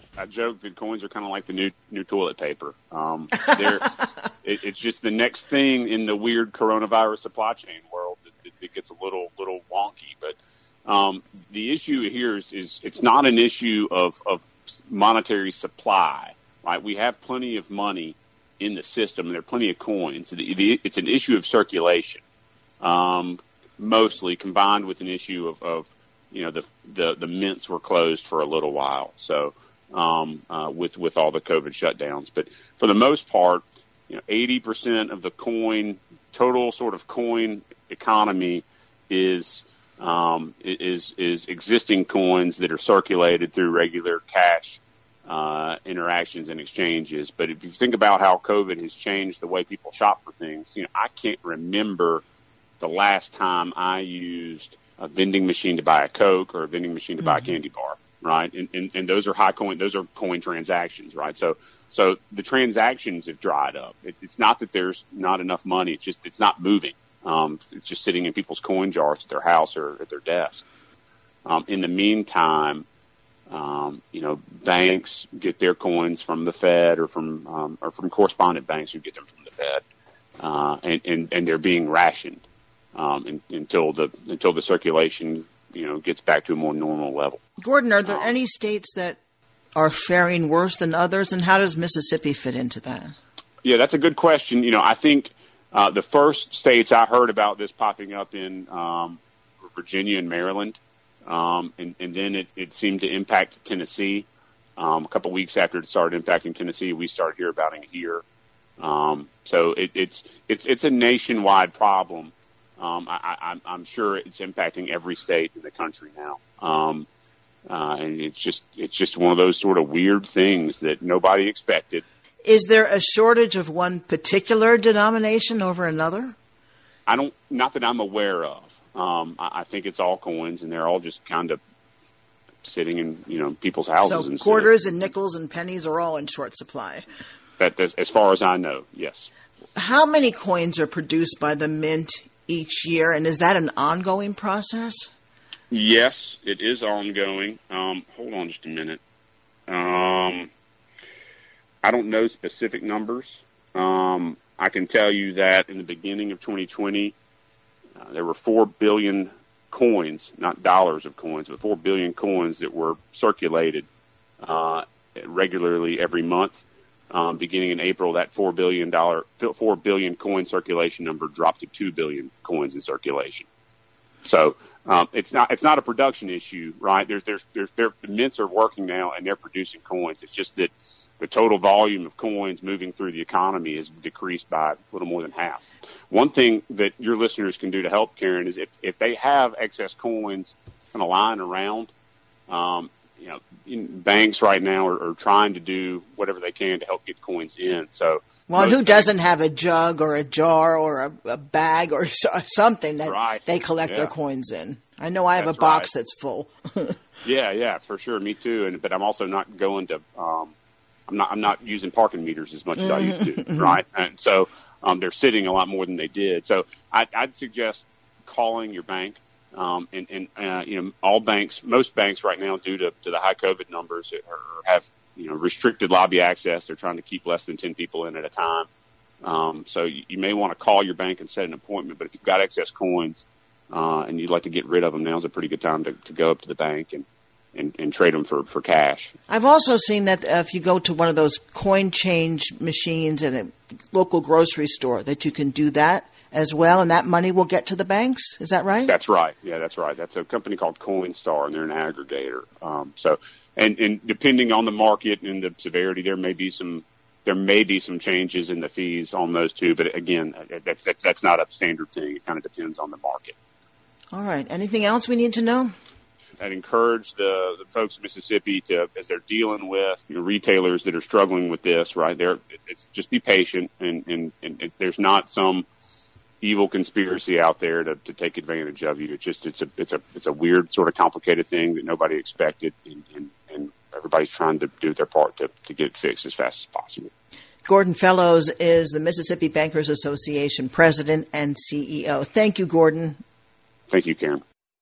I joke that coins are kind of like the new new toilet paper. Um, they're it, it's just the next thing in the weird coronavirus supply chain world that, that, that gets a little little wonky. But um, the issue here is, is it's not an issue of, of monetary supply. Right, we have plenty of money in the system, and there are plenty of coins. The, the, it's an issue of circulation, um, mostly combined with an issue of, of you know the, the the mints were closed for a little while, so um, uh, with with all the COVID shutdowns. But for the most part, you know, 80% of the coin total sort of coin economy is um, is is existing coins that are circulated through regular cash uh, interactions and exchanges. But if you think about how COVID has changed the way people shop for things, you know, I can't remember the last time I used a vending machine to buy a Coke or a vending machine to mm-hmm. buy a mm-hmm. candy bar right? And, and, and those are high coin, those are coin transactions, right? So, so the transactions have dried up. It, it's not that there's not enough money. It's just, it's not moving. Um, it's just sitting in people's coin jars at their house or at their desk. Um, in the meantime, um, you know, banks get their coins from the Fed or from, um, or from correspondent banks who get them from the Fed. Uh, and, and, and they're being rationed. um, in, until the until the circulation you know gets back to a more normal level. Gordon, are there um, any states that are faring worse than others, and how does Mississippi fit into that? Yeah, that's a good question. You know, I think uh, the first states I heard about this popping up in um, Virginia and Maryland, um, and, and then it, it seemed to impact Tennessee. Um, a couple weeks after it started impacting Tennessee, we started hearing about it here. Um, so it, it's it's it's a nationwide problem. Um, I, I, I'm sure it's impacting every state in the country now. Um, uh, and it's just it's just one of those sort of weird things that nobody expected. Is there a shortage of one particular denomination over another? I don't, not that I'm aware of. Um, I, I think it's all coins, and they're all just kind of sitting in you know people's houses. So and quarters and nickels and pennies are all in short supply. That, as far as I know, yes. How many coins are produced by the mint each year, and is that an ongoing process? Yes, it is ongoing. Um, hold on just a minute. Um, I don't know specific numbers. Um, I can tell you that in the beginning of 2020, uh, there were 4 billion coins, not dollars of coins, but 4 billion coins that were circulated uh, regularly every month. Um, beginning in April, that four billion dollar, four billion coin circulation number dropped to two billion coins in circulation. So um, it's not it's not a production issue, right? There's there's there's there, the mints are working now and they're producing coins. It's just that the total volume of coins moving through the economy has decreased by a little more than half. One thing that your listeners can do to help Karen is if, if they have excess coins kind of lying around, um, you know, banks right now are, are, trying to do whatever they can to help get coins in. So, well, who banks, doesn't have a jug or a jar or a, a bag or something that right. they collect yeah. their coins in? I know I have that's a box right. that's full. yeah, yeah, for sure. Me too. And but I'm also not going to um, I'm not I'm not using parking meters as much as I used to, mm-hmm. right? And so um, they're sitting a lot more than they did. So I, I'd suggest calling your bank. Um, and, and uh, you know, all banks, most banks right now, due to, to the high COVID numbers, are, have you know restricted lobby access. They're trying to keep less than ten people in at a time. Um, so you, you may want to call your bank and set an appointment. But if you've got excess coins uh, and you'd like to get rid of them, now's a pretty good time to, to go up to the bank and and, and trade them for, for cash. I've also seen that if you go to one of those coin change machines at a local grocery store, that you can do that as well, and that money will get to the banks. Is that right? That's right. Yeah, that's right. That's a company called Coinstar, and they're an aggregator. Um, so, and, and depending on the market and the severity, there may be some there may be some changes in the fees on those two. But again, that's that's, that's not a standard thing. It kind of depends on the market. All right. Anything else we need to know? I'd encourage the, the folks in Mississippi to, as they're dealing with you know, retailers that are struggling with this, right? There, it's just be patient, and and, and it, there's not some evil conspiracy out there to, to take advantage of you. It's just it's a it's a it's a weird sort of complicated thing that nobody expected, and, and, and everybody's trying to do their part to, to get it fixed as fast as possible. Gordon Fellows is the Mississippi Bankers Association president and CEO. Thank you, Gordon. Thank you, Karen.